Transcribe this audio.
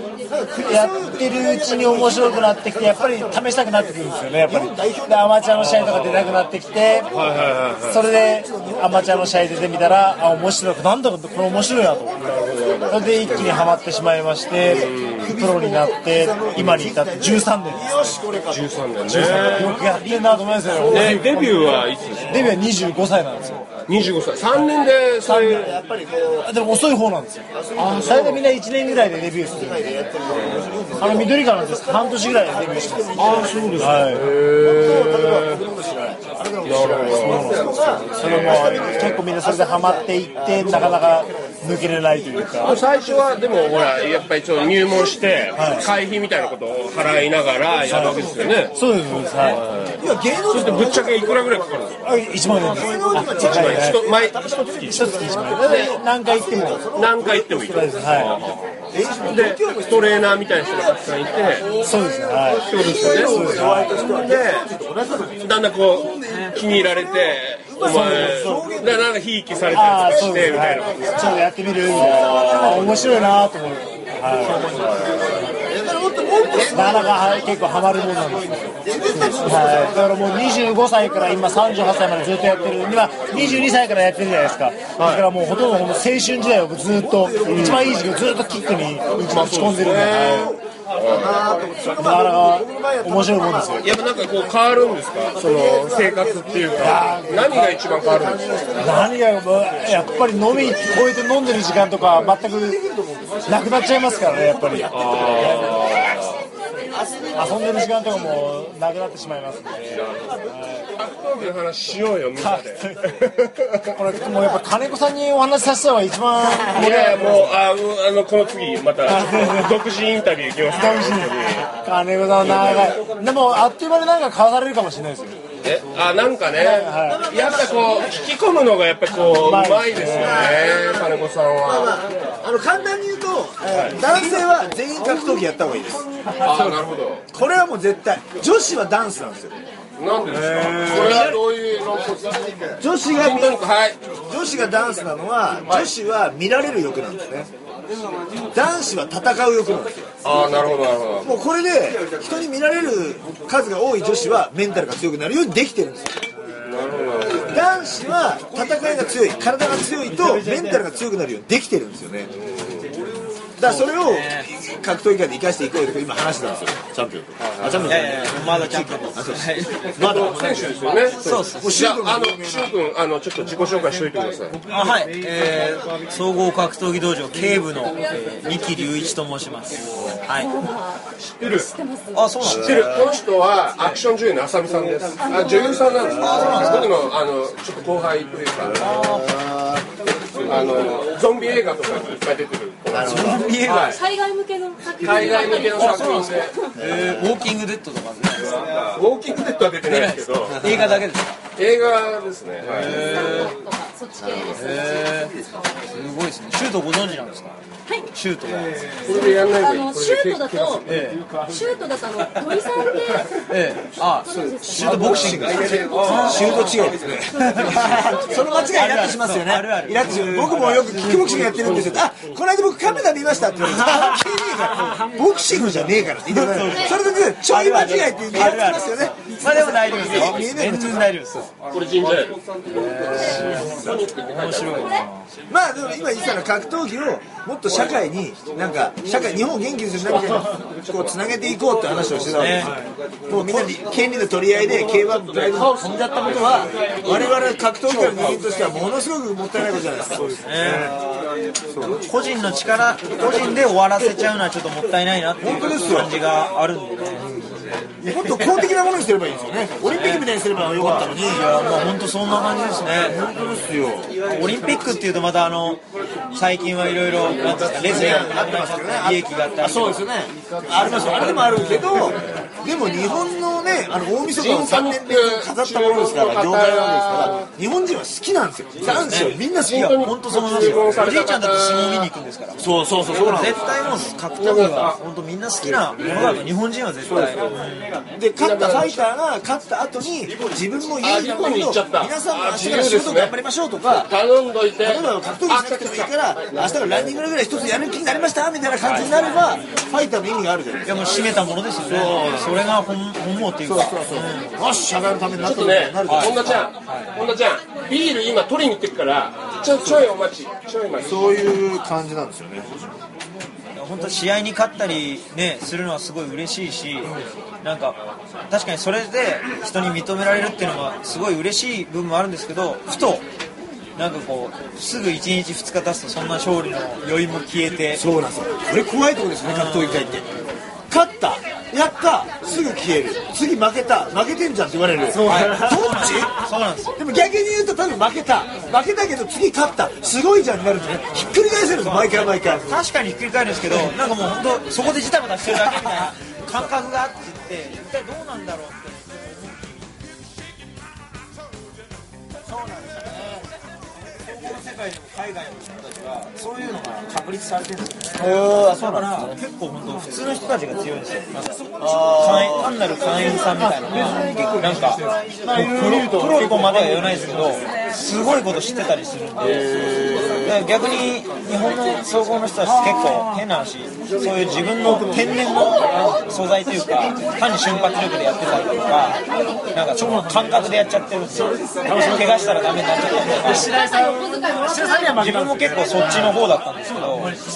やってるうちに面白くなってきて、やっぱり試したくなってくるんですよね、やっぱり。で、アマチュアの試合とか出なくなってきて、それでアマチュアの試合出てみたら、あ、面白い、なんだろう、これ面白いなと思って、それで一気にハマってしまいまして、プロになって、今に至って13年13です、年ねよくやってんなと思いますよ、でデビューはいつですかデビューは25歳なんですよ。 25歳3年でそういうでも遅い方なんですよ。大体みんな1年ぐらいでデビューするんで。あの緑川なんです半年ぐらいでデビューしてます。ああ、そうですはい。それも結構みんなそれでハマっていって、なかなか抜けれないというか。最初はでもほらやっぱりちょっと入門して会費みたいなことを払いながらやるわけですよねそうです、そうです。はそしてぶっちゃけいくらぐらいかかるんですかい。1万円です。一はいはい枚一枚一月1万円。で、何回行っても。何回行ってもいいそうです、はでトレーナーみたいな人がたくさんいてい。そうですね、はい。ってことですよね。で、だんだんこう、気に入られて、お前、だなんかひいきされあたあ、りとそかしうでて、すみね、たはいいな。。ちょっとやってみるみたいな。あ面白いなと思って。はい。なかなかはい結構ハマるもんなんですね。はい。だからもう25歳から今38歳までずっとやってる。今22歳からやってるじゃないですか。だからもうほとんどほんと青春時代をずっと、一番いい時期をずっとキックに打ち込んでるんで。はいなかなか面白いもんですよ。やっぱなんかこう変わるんですかその生活っていうか何が一番変わるんですか何がもうやっぱり飲み超えて飲んでる時間とか全くなくなっちゃいますからねやっぱり遊んでる時間とかもなくなってしまいますんで格闘技の話しようよみんなでこれもうやっぱ金子さんにお話しさせた方が一番いやいやもうあうんあのこの次また独自インタビュー行きますから金子さん長いでもあっという間になんか買わされるかもしれないですよえあなんかねはやっぱこう聞き込むのがやっぱこううまいですよね金子さんはあの簡単に言うと、男性は全員格闘技やった方がいいですあなるほどこれはもう絶対女子はダンスなんですよなんでですかこれはどういう論法ですか女子がはい女子がダンスなのは女子は見られる欲なんですね男子は戦う欲なんですよああなるほどなるほどもうこれで人に見られる数が多い女子はメンタルが強くなるようにできてるんですよ男男子は戦いが強い体が強いとメンタルが強くなるようにできてるんですよねだからそれを格闘技界で生かしていこうと今話してたんですよチャンピオンとあチャンピオンいじゃやないいや、まだチャンピオンです。はいま選だ手ですよね。そうっすもうじゃあ、あの、しゅう君、あの、ちょっと自己紹介しといてください。あはい、えー、総合格闘技道場警部のえー二木隆一と申します。はい。知ってる。あ、そうなんで知っすてる。この人はアクション女優のあさみさんです。あ、女優さんなんです。僕の、あの、ちょっと後輩というか。あの、ゾンビ映画とかにいっぱい出てる。か。見えない。海外向けの作品海外向けのあ作品で。えーウォーキングデッドとかね。ウォーキングデッドは出てないですけど、映画だけですか。映画ですね。はいとかそっち系ですねすごいですね。シュートご存知なんですか。はいシュートが。これでやんないあ方がいのい。こシュれーでトだとシュートだとあの鳥さんってええあ、そうです。シュートボクシング。シュート違いですね。その間違いイラッとしますよねあるあるイラッとします僕もよくキックボクシングやってるんですよあこの間僕カメラ見ましたって言われて関係ねえからボクシングじゃねえからって言ってそれでねちょい間違いってイラッとしますよねまあでも大丈夫ですよ。見えない全然大丈夫です。これ神社やる。まあでも今言ってたのは格闘技をもっと社会になんか社会日本を元気にするなみたいなこうつなげていこうって話をしてたわけですよもうみんなに権利の取り合いで競馬だいぶ飛んじゃったことは我々格闘技の人間としてはものすごくもったいないことじゃないですか個人の力、個人で終わらせちゃうのはちょっともったいないなっていう感じがあるんでね。もっと公的なものにすればいいんですよねオリンピックみたいにすればよかったのにいやまあ本当そんな感じですね。本当ですよ。オリンピックっていうとまたあの最近はいろいろなんですかレスリングがあったりとか利益があったりとか。そうですよねありますよあれでもあるけどでも日本のねあの大晦日を3年連続飾ったものですから業界なんですから日本人は好きなんですよ男子はみんな好きだいやから本当そう思いますよ。おじいちゃんだって相撲見に行くんですから。そうそうそうそうなんです絶対もう格闘技は本当みんな好きなものだから日本人は絶対。で勝ったファイターが勝った後に自分も言うあリコに行っちゃった皆さんも明日から仕事頑張りましょうとか頼んどいて。例えば格闘技しなくてもいいから明日からランニングぐらい一つやる気になりましたみたいな感じになればファイターの意味があるじゃないいやもう締めたものですよね。それが本本望っていうか。ですかよし社会のためになったちょっとね、本田ちゃん、本田ちゃん、ビール今取りに行ってくから、ちょ、ちょいお待ち、ちょい待ち。そういう感じなんですよね本当試合に勝ったり、ね、するのはすごい嬉しいし、なんか確かにそれで人に認められるっていうのはすごい嬉しい部分もあるんですけど、ふと、なんかこう、すぐ1日、2日経つと、そんな勝利の余韻も消えて、そうなんですよこれ怖いとこですね格闘技界って勝ったやったすぐ消える次負けた負けてんじゃんって言われるそうはいどっちそうなんですよ、でも逆に言うと多分負けた負けたけど次勝ったすごいじゃんになるんでねひっくり返せるんです毎回毎回確かにひっくり返るんですけど、なんかもう本当、そこでジタバタしてるだけみたいな感覚があってって、一体どうなんだろうって。そういうのが確立されてるんですよ、ね、だから結構本当普通の人たちが強いんですよなんか会員単なる会員さんみたいなのがなんかプロプロとまでは言わないですけどすごいこと知ってたりするんでだから逆に日本の総合の人たちって結構変な話そういう自分の天然の素材というか単に瞬発力でやってたりとかなんかその感覚でやっちゃってるんですよ怪我したらダメになっちゃったりとか白井さんお小遣いもらってない自分も結構そっちの方だったんですけど、や